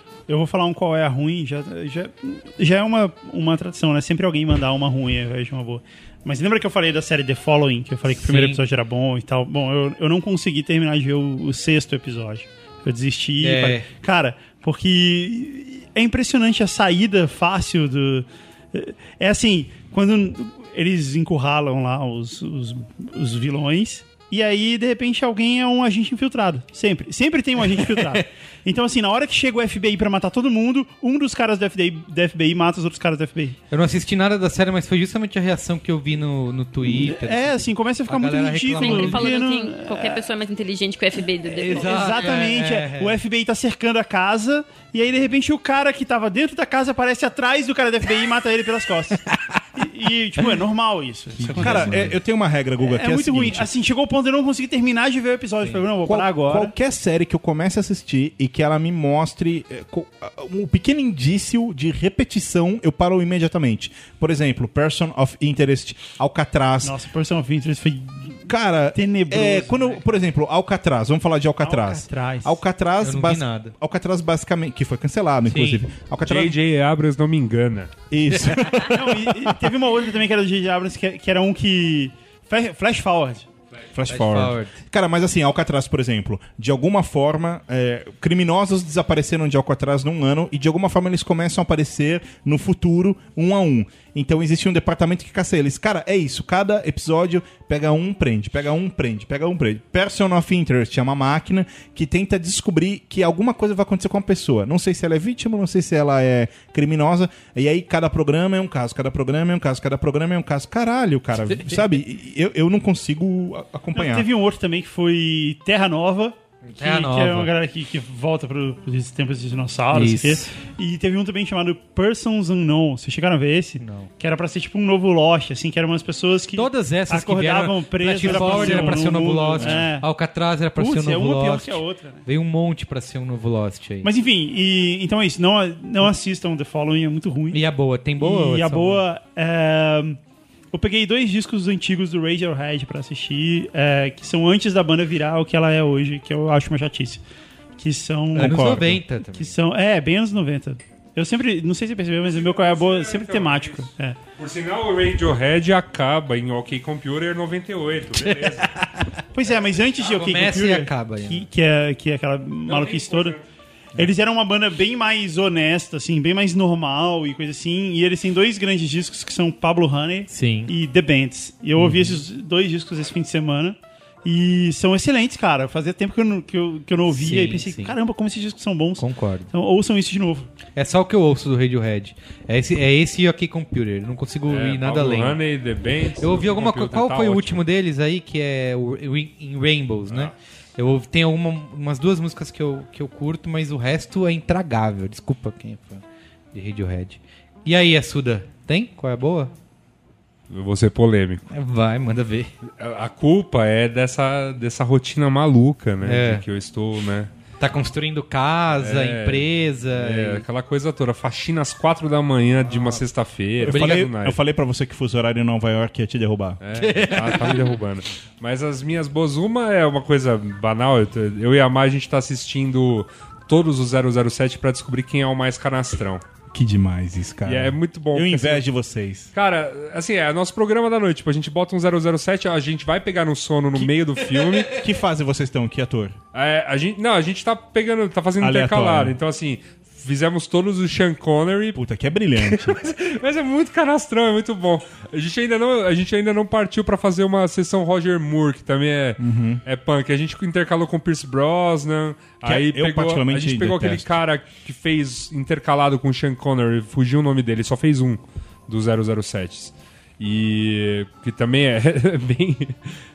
Eu vou falar um qual é a ruim, já, já, já é uma, uma tradição, né? Sempre alguém mandar uma ruim ao invés de uma boa. Mas lembra que eu falei da série The Following, que eu falei que o primeiro Sim. episódio era bom e tal? Bom, eu, eu não consegui terminar de ver o, o sexto episódio. Eu desisti. É. parei- Cara, porque é impressionante a saída fácil do. É assim, quando eles encurralam lá os, os, os vilões. E aí, de repente, alguém é um agente infiltrado. Sempre. Sempre tem um agente infiltrado. Então, assim, na hora que chega o FBI pra matar todo mundo, um dos caras do FBI, do FBI mata os outros caras do FBI. Eu não assisti nada da série, mas foi justamente a reação que eu vi no, no Twitter. É, assim, começa a ficar A muito galera reclamando. ridículo. Sempre Porque não- falando que qualquer pessoa é mais inteligente que o FBI do The Exato. Exato. Ah, Exatamente. é, é. é. O FBI tá cercando a casa e aí, de repente, o cara que tava dentro da casa aparece atrás do cara do FBI e mata ele pelas costas. E, e, tipo, é normal isso. Isso acontece. né? Cara, é- eu tenho uma regra, Guga, que É, é a muito ruim. seguinte. Assim, chegou o ponto de eu não conseguir terminar de ver o episódio. Eu Falei, não, vou Qual- parar agora. Qualquer série que eu comece a assistir e que ela me mostre é, co- a- um pequeno indício de repetição, eu paro imediatamente. Por exemplo, Person of Interest, Alcatraz. Nossa, Person of Interest foi... Cara, Tenebroso, é, quando, eu- por exemplo, Alcatraz, vamos falar de Alcatraz. Alcatraz. Alcatraz, Eu não vi bas- nada. Alcatraz basicamente, que foi cancelado, inclusive. Alcatraz, J.J. Abrams não me engana. isso. Não, e, e teve uma outra também que era do J.J. Abrams, que, que era um que... Fe- Flash Forward. Flash forward. forward. Cara, mas assim, Alcatraz, por exemplo, de alguma forma, é, criminosos desapareceram de Alcatraz num ano e de alguma forma eles começam a aparecer no futuro, um a um. Então existe um departamento que caça eles. Cara, é isso. Cada episódio pega um, prende, pega um, prende, pega um, prende. Person of Interest é uma máquina que tenta descobrir que alguma coisa vai acontecer com a pessoa. Não sei se ela é vítima, não sei se ela é criminosa. E aí cada programa é um caso, cada programa é um caso, cada programa é um caso. Caralho, cara, sabe? Eu, eu não consigo a- acompanhar. Teve um outro também que foi Terra Nova. Que, Terra Nova. que é uma galera que, que volta para os tempos de dinossauros. não sei o Isso. quê. E teve um também chamado Persons Unknown. Vocês chegaram a ver esse? Não. Que era pra ser tipo um novo Lost, assim, que eram umas pessoas que Todas essas acordavam que vieram, presas. Flash Forward era pra ser o um novo mundo, Lost, É. Alcatraz era pra ser o Putz, novo é uma pior Lost. que a outra, né? Veio um monte pra ser um novo Lost aí. Mas enfim, e- então é isso. Não, não assistam The Following, é muito ruim. E a boa, tem boa? ou é E a só boa. é, eu peguei dois discos antigos do Radiohead pra assistir, é, que são antes da banda virar o que ela é hoje, que eu acho uma chatice. Que são. né? Anos Concordo. 90 também. Que são. É, bem anos 90. Eu sempre. Não sei se você percebeu, mas o meu qual é a boa é sempre temático. É. Por sinal, o Radiohead acaba em OK Computer 98, beleza. Pois é, mas antes de OK Começa Computer, e acaba, né? que, que é, que é aquela maluquice toda, eles eram uma banda bem mais honesta, assim, bem mais normal e coisa assim. E eles têm dois grandes discos que são Pablo Honey Sim. Uhum. e The Bands. E eu ouvi esses dois discos esse fim de semana. E são excelentes, cara. Fazia tempo que eu não, que eu, que eu não ouvia Sim, e pensei, sim. caramba, como esses discos são bons. Concordo. Então ouçam isso de novo. É só o que eu ouço do Radiohead. É esse, é esse OK Computer. Não É, consigo ouvir nada além. Honey, The Bands, Eu ouvi alguma coisa. Computer, Qual tá foi o ótimo. último deles aí, que é o Ra- em Rainbows, né? É. Eu ouvi, tem alguma, umas duas músicas que eu, que eu curto, mas o resto é intragável. Desculpa quem é fã de Radiohead. E aí, Assuda? Tem? Qual é a boa? Eu vou ser polêmico. Vai, manda ver. A a culpa é dessa, dessa rotina maluca, né? É. de Que eu estou, né? Tá construindo casa, empresa. É, aquela coisa toda. Faxina às quatro da manhã Ah. de uma sexta-feira. Eu falei, Obrigado, Nai. eu falei pra você que fuso horário em Nova York ia te derrubar. É, tá, tá me derrubando. Mas as minhas boas, uma é uma coisa banal. Eu, tô- eu e a Mar, a gente tá assistindo todos os 007 pra descobrir quem é o mais canastrão. Que demais isso, cara. E é muito bom. Eu porque, invejo assim, de vocês. Cara, assim, é nosso programa da noite. Tipo, a gente bota um 007, a gente vai pegar no sono no meio do filme. Que fase vocês estão? Que ator? É, a gente, não, a gente tá pegando, tá fazendo Aleatório. intercalado. Então, assim, fizemos todos o Sean Connery. Puta, que é brilhante. Mas é muito canastrão, é muito bom. A gente ainda não, a gente ainda não partiu pra fazer uma sessão Roger Moore, que também é, Uhum. é punk. A gente intercalou com Pierce Brosnan. aí é- eu pegou, particularmente a gente pegou aquele detesto. cara que fez intercalado com o Sean Connery, fugiu o nome dele, só fez um do 007. E que também é bem